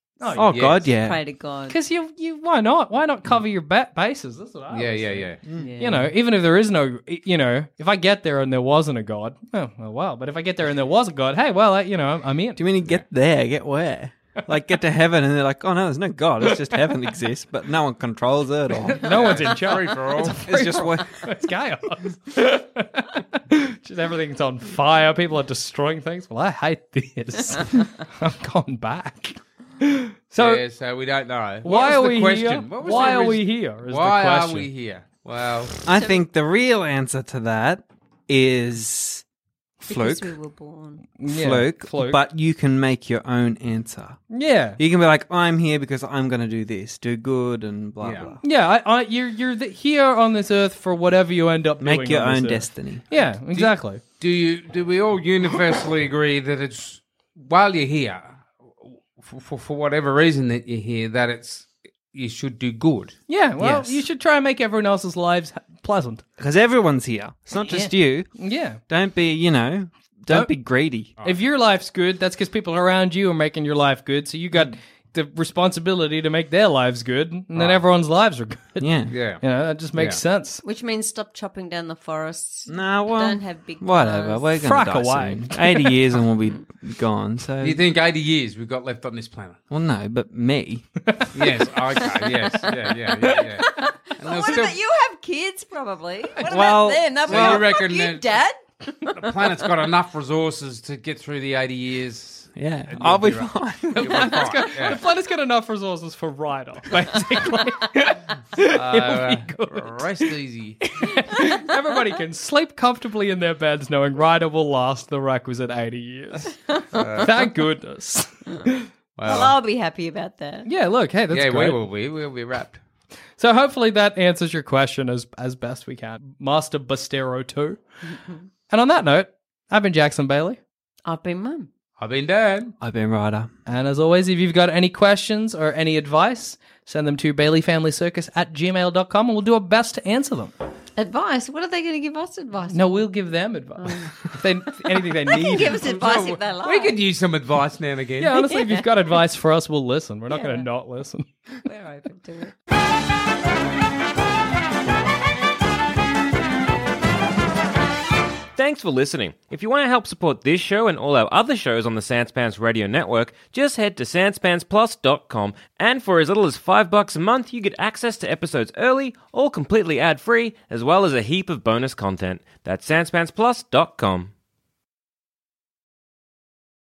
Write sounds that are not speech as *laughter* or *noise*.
Oh, Yes. God, yeah. pray to *laughs* God. Because you, you, why not? Why not cover your ba- bases? That's what I. yeah, always yeah, think. yeah. *laughs* You know, even if there is no, you know, if I get there and there wasn't a god, oh, well, wow. But if I get there and there was a god, hey, well, I, you know, I'm in. *laughs* Do you mean you get there? Get where? Like, get to heaven, and they're like, oh, no, there's no God. It's just *laughs* heaven exists, but no one controls it. Or No one's in charge. *laughs* it's just where. It's chaos. *laughs* Just everything's on fire. People are destroying things. Well, I hate this. *laughs* I'm going back. So *laughs* yeah, so we don't know. What why are was the we question? here? What was Why the are orig- we here? Is Why the are question. we here? Well, I think the real answer to that is fluke. Because we were born. Yeah, fluke, fluke. but you can make your own answer. Yeah. You can be like, I'm here because I'm going to do this, do good, and blah, Yeah. blah. Yeah, I, I, you're you're the, here on this earth for whatever you end up Make doing your on this own earth. destiny. Yeah, exactly. do you? Do we all universally agree that it's while you're here, for, for, for whatever reason that you're here, that it's you should do good. Yeah, well, Yes. you should try and make everyone else's lives ha- pleasant. Because everyone's here. It's not just you. Yeah. Don't be, you know, don't, Don't- *laughs* be greedy. If your life's good, that's because people around you are making your life good. So you got the responsibility to make their lives good, and then everyone's lives are good. Yeah. Yeah. You know, that just makes sense. Which means stop chopping down the forests. No, well, Don't have big whatever. plans. We're going Frack to die away. soon. 80 years and we'll be gone. So, Do you think eighty years we've got left on *laughs* this planet? well, no, but me. Yes. Okay. yes. Yeah. Yeah. *laughs* Yeah. Yeah. And there'll What still- about you? Have kids *laughs* probably? What Well, about them? They'll be well, like, I "Fuck reckon you, that- Dad. The planet's got enough resources to get through the *laughs* eighty years. Yeah. I'll be you're right. fine. *laughs* You'll be fine. The Yeah. planet's got enough resources for Ryder, *laughs* basically. It'll Uh, be good. Rest easy. Everybody can sleep comfortably in their beds knowing Ryder will last the requisite 80 years. Thank goodness. Well, I'll be happy about that. Yeah, look, hey, that's yeah, great. we will. We will be wrapped. So hopefully that answers your question as as best we can, Master Bastero Two. and on that note, I've been Jackson Bailey. I've been mum. I've been dad. I've been Ryder. And as always, if you've got any questions or any advice, send them to baileyfamilycircus at gmail.com and we'll do our best to answer them. Advice? What are they going to give us advice? No, we'll give them advice. if they, anything they need. give us advice if they like. We could use some advice now and again. yeah, honestly, if you've got advice for us, we'll listen. We're not going to not listen. We're open to it. Thanks for listening. If you want to help support this show and all our other shows on the Sanspants Radio Network, just head to sanspantsplus.com and for as little as 5 bucks a month, you get access to episodes early, all completely ad-free, as well as a heap of bonus content. That's sanspantsplus.com.